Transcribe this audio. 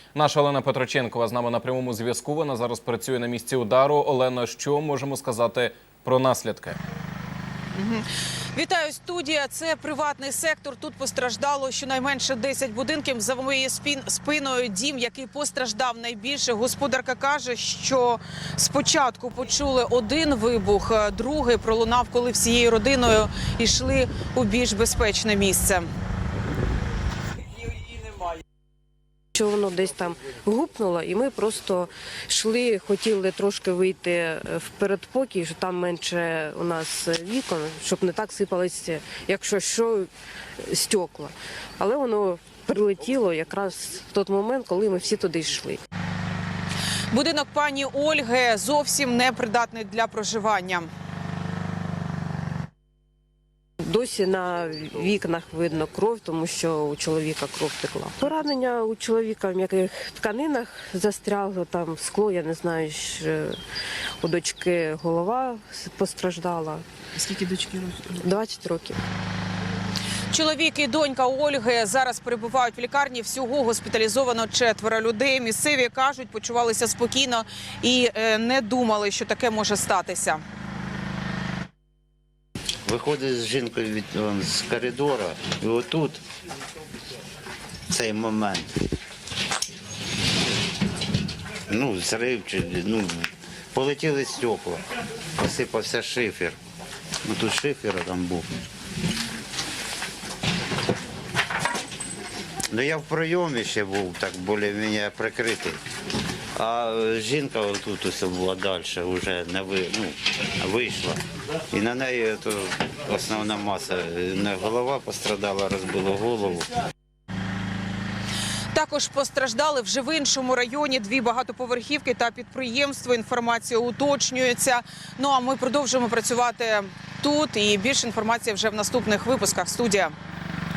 Наша Олена Петроченкова з нами на прямому зв'язку. Вона зараз працює на місці удару. Олено, що можемо сказати про наслідки? Вітаю студія. Це приватний сектор. Тут постраждало щонайменше 10 будинків. За моєю спиною дім, який постраждав найбільше. Господарка каже, що спочатку почули один вибух, другий пролунав, коли всією родиною йшли у більш безпечне місце. Що воно десь там гупнуло, і ми просто йшли, хотіли трошки вийти е, в передпокій, що там менше у нас вікон, щоб не так сипалися, якщо що, стекла. Але воно прилетіло якраз в той момент, коли ми всі туди йшли. Будинок пані Ольги зовсім не придатний для проживання. Досі на вікнах видно кров, тому що у чоловіка кров текла. Поранення у чоловіка в м'яких тканинах застрягло, там скло, я не знаю, у дочки голова постраждала. Скільки дочки років? 20 років. Чоловік і донька Ольги зараз перебувають в лікарні. Всього госпіталізовано четверо людей. Місцеві кажуть, почувалися спокійно і е, не думали, що таке може статися. Виходить з жінкою від, он, з коридора, і отут цей момент. Ну, зрив чи ну, полетіли стекла, посипався шифер. Ну тут шифер там був. Ну я в прийомі ще був так більш-менш прикритий. А жінка тут ось була далі, вже не ви, ну, вийшла. І на неї то основна маса. Не голова пострадала, розбила голову. Також постраждали вже в іншому районі дві багатоповерхівки та підприємство. Інформація уточнюється. Ну а ми продовжуємо працювати тут. І більше інформації вже в наступних випусках. Студія.